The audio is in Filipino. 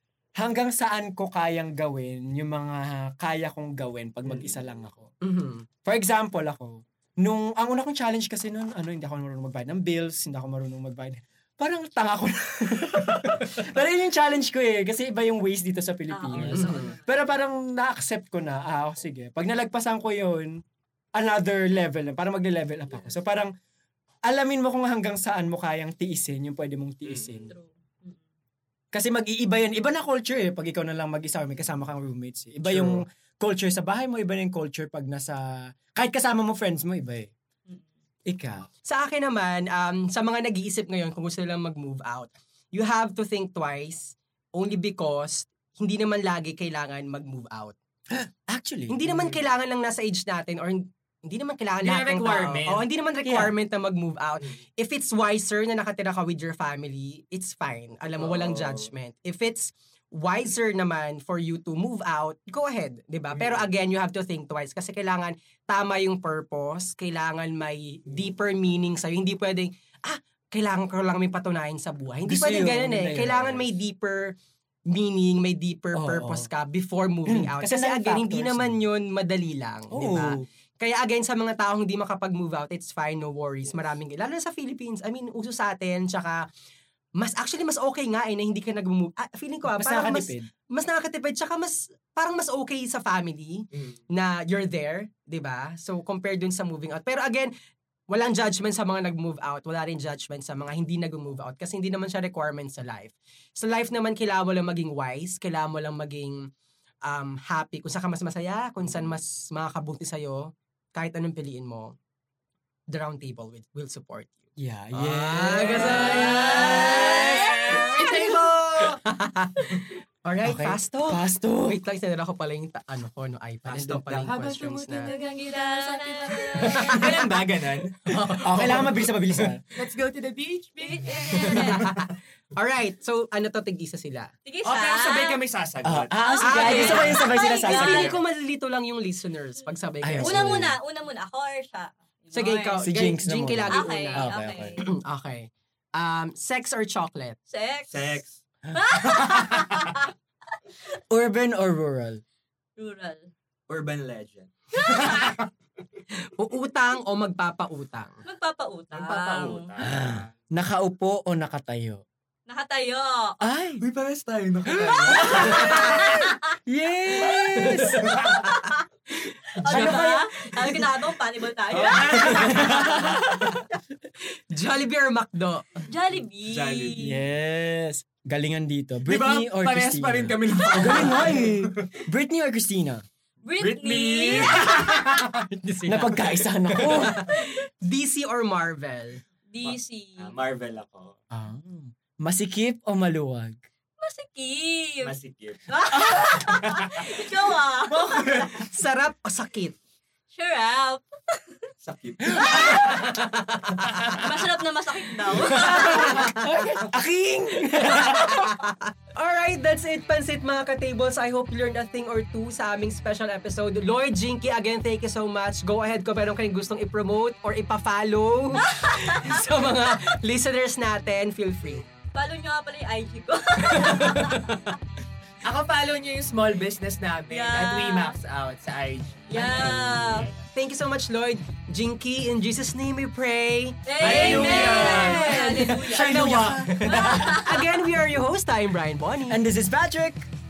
hanggang saan ko kayang gawin yung mga kaya kong gawin pag mag-isa lang ako. Mhm. For example, ako, nung, ang una kong challenge kasi noon, ano, hindi ako marunong magbayad ng bills, hindi ako marunong magbayad. Parang tanga ko na. Pero yun yung challenge ko eh, kasi iba yung ways dito sa Pilipinas. Ah, oo. Pero parang na-accept ko na, ah, oh, sige. Pag nalagpasan ko yun, another level na, parang magle-level up ako. So parang, alamin mo kung hanggang saan mo kayang tiisin yung pwede mong tiisin. True. Mm. Kasi mag-iiba yan. Iba na culture eh. Pag ikaw na lang mag-isa or may kasama kang roommates. Eh. Iba True. yung culture sa bahay mo. Iba na yung culture pag nasa... Kahit kasama mo friends mo, iba eh. Mm. Ikaw. Sa akin naman, um, sa mga nag-iisip ngayon kung gusto nilang mag-move out, you have to think twice only because hindi naman lagi kailangan mag-move out. Actually. Hindi naman kailangan lang nasa age natin or hin- hindi naman kailangan Hindi lahat ng requirement. tao. Oh, hindi naman requirement na mag-move out. Mm. If it's wiser na nakatira ka with your family, it's fine. Alam mo, walang Oh. Oo. judgment. If it's wiser naman for you to move out, go ahead, 'di ba? Pero Mm. again, you have to think twice kasi kailangan tama yung purpose, kailangan may deeper meaning sa Hindi pwedeng ah, kailangan ko lang may patunayan sa buhay. Hindi Gusto yun, pwedeng ganun maganda eh. yun. Kailangan may deeper meaning, may deeper Oo. purpose ka before moving Mm. out. Kasi Kasi, nine again, hindi factors. naman yun madali lang, Oo. di ba? Kaya again, sa mga taong hindi makapag-move out, it's fine, no worries. Maraming, lalo na sa Philippines, I mean, uso sa atin, tsaka, mas actually mas okay nga eh na hindi ka nag-move. Ah, feeling ko ah, Mas parang mas, nakakatipid. mas nakakatipid tsaka mas parang mas okay sa family Mm. na you're there, 'di ba? So compared dun sa moving out. Pero again, walang judgment sa mga nag-move out, wala rin judgment sa mga hindi nag-move out kasi hindi naman siya requirement sa life. Sa life naman kailangan mo lang maging wise, kailangan mo lang maging um, happy kung saan ka mas masaya, kung saan mas makakabuti sa kahit anong piliin mo. The round table will, will support you. Yeah, Ah, yeah. gusto ko yan! Itay mo! Alright, Okay. fast talk. Pasto. Wait lang, sinadala ko pala yung ta- ano ko, no iPad. Fast Nandun talk pala yung lang. Habang questions na. Talagang gila. Ganun ba? Ganun? Oh, kailangan mabilis na mabilis na. Let's go to the beach, bitch! Alright, so ano to, tigisa sila. Sige O, pero sabay siya. kami sasagot. ah, sige. Ah, Gusto ko yung sabay sila Ay, sasagot. Feeling ko malilito lang yung listeners pag sabay Ayun. kayo. Una muna, una muna. Ako or siya? Sige, ikaw. Si Jing- Jinx na Jing, muna. Ah. kailangan yung Okay, una. okay. Okay, okay. Um, sex or chocolate? Sex? Sex. Urban or rural? Rural. Urban legend. O utang o magpapautang? Magpapautang. Nagpapauta. Ah. Nakaupo o nakatayo? Nakatayo. Ay! Uy, pares tayo. Nakatayo. Yes! Ano ba? Sabi ko na ako, panibol tayo. Jollibee or McDo? Jollibee. Jollibee. yes! Galingan dito. Di ba? Britney or Pares Christina? Diba? pa rin kami. Oh, galing nga eh. Britney or Christina? Britney. Napagkaisahan ako. DC or Marvel? DC. Ah, Marvel ako. Ah. Masikip o maluwag? Masikip. Masikip. Ikaw ah. Sarap o sakit? Sure ah. Sakit. Masarap na masakit daw. Aking! Alright, that's it, Pansit mga ka-tables. I hope you learned a thing or two sa aming special episode. Lloyd Jinky, again, thank you so much. Go ahead kung meron kayong gustong i-promote or ipa-follow sa mga listeners natin. Feel free. Follow nyo nga pala yung IG ko. Ako follow niyo yung small business namin Yeah. at we max out sa IG. yeah. Thank you so much, Lloyd. Jinky, in Jesus' name we pray. Amen! Shinowa! Again, we are your host. I'm Brian Bonnie. And this is Patrick.